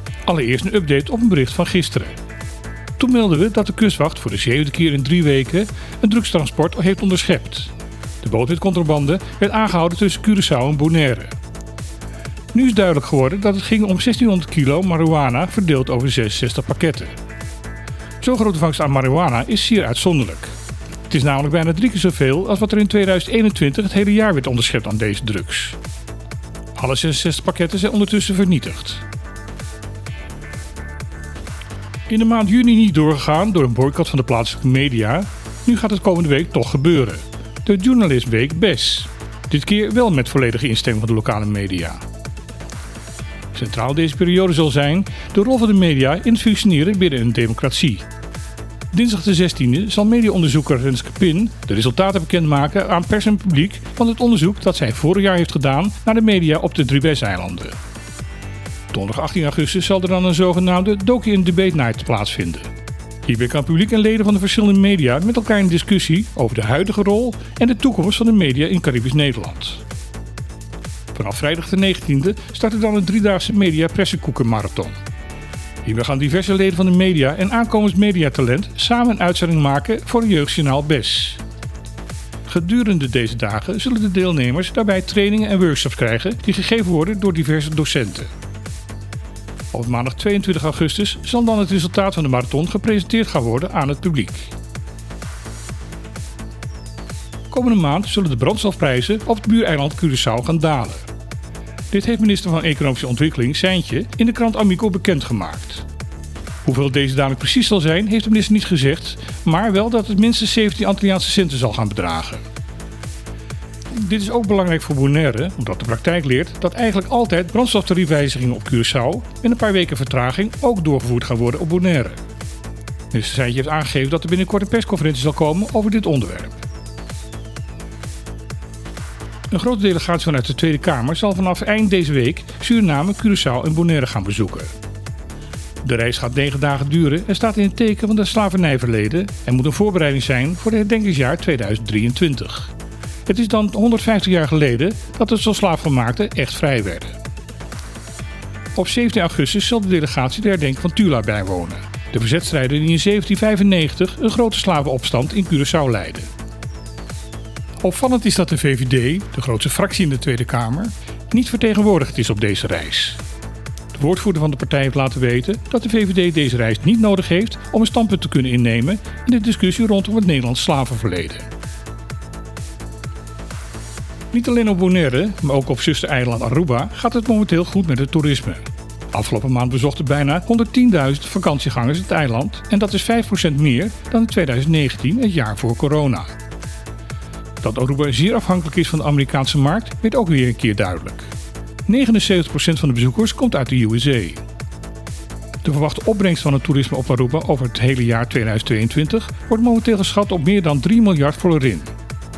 Allereerst een update op een bericht van gisteren. Toen melden we dat de kustwacht voor de zevende keer in drie weken een drugstransport heeft onderschept. De boot met werd aangehouden tussen Curaçao en Bonaire. Nu is duidelijk geworden dat het ging om 1600 kilo marihuana verdeeld over 66 pakketten. Zo'n grote vangst aan marihuana is zeer uitzonderlijk. Het is namelijk bijna drie keer zoveel als wat er in 2021 het hele jaar werd onderschept aan deze drugs. Alle 66 pakketten zijn ondertussen vernietigd. In de maand juni niet doorgegaan door een boycott van de plaatselijke media. Nu gaat het komende week toch gebeuren. De Journalist Week BES. Dit keer wel met volledige instemming van de lokale media. Centraal deze periode zal zijn de rol van de media in het functioneren binnen een democratie. Dinsdag de 16e zal mediaonderzoeker Renske Pin de resultaten bekendmaken aan pers en publiek van het onderzoek dat zij vorig jaar heeft gedaan naar de media op de Driebeis-eilanden. Donderdag 18 augustus zal er dan een zogenaamde Docu Debate Night plaatsvinden. Hierbij kan publiek en leden van de verschillende media met elkaar in discussie over de huidige rol en de toekomst van de media in Caribisch Nederland. Vanaf vrijdag de 19e start er dan een driedaagse media pressekoekenmarathon. Hierbij gaan diverse leden van de media en aankomend mediatalent samen een uitzending maken voor het jeugdjournaal BES. Gedurende deze dagen zullen de deelnemers daarbij trainingen en workshops krijgen die gegeven worden door diverse docenten. Op maandag 22 augustus zal dan het resultaat van de marathon gepresenteerd gaan worden aan het publiek. Komende maand zullen de brandstofprijzen op het buureiland Curaçao gaan dalen. Dit heeft minister van Economische Ontwikkeling, Seintje, in de krant Amico bekendgemaakt. Hoeveel deze dadelijk precies zal zijn, heeft de minister niet gezegd, maar wel dat het minstens 17 Antilliaanse centen zal gaan bedragen. Dit is ook belangrijk voor Bonaire, omdat de praktijk leert dat eigenlijk altijd brandstoftariefwijzigingen op Curaçao met een paar weken vertraging ook doorgevoerd gaan worden op Bonaire. Minister Seintje heeft aangegeven dat er binnenkort een persconferentie zal komen over dit onderwerp. Een grote delegatie vanuit de Tweede Kamer zal vanaf eind deze week Suriname, Curaçao en Bonaire gaan bezoeken. De reis gaat negen dagen duren en staat in het teken van het slavernijverleden en moet een voorbereiding zijn voor het herdenkingsjaar 2023. Het is dan 150 jaar geleden dat de tot slaafgemaakten echt vrij werden. Op 17 augustus zal de delegatie de herdenking van Tula bijwonen. De verzetstrijder die in 1795 een grote slavenopstand in Curaçao leidde. Opvallend is dat de VVD, de grootste fractie in de Tweede Kamer, niet vertegenwoordigd is op deze reis. De woordvoerder van de partij heeft laten weten dat de VVD deze reis niet nodig heeft om een standpunt te kunnen innemen in de discussie rondom het Nederlands slavenverleden. Niet alleen op Bonaire, maar ook op zustereiland Aruba gaat het momenteel goed met het toerisme. Afgelopen maand bezochten bijna 110.000 vakantiegangers het eiland en dat is 5% meer dan in 2019, het jaar voor corona. Dat Aruba zeer afhankelijk is van de Amerikaanse markt werd ook weer een keer duidelijk. 79% van de bezoekers komt uit de USA. De verwachte opbrengst van het toerisme op Aruba over het hele jaar 2022 wordt momenteel geschat op meer dan 3 miljard florin.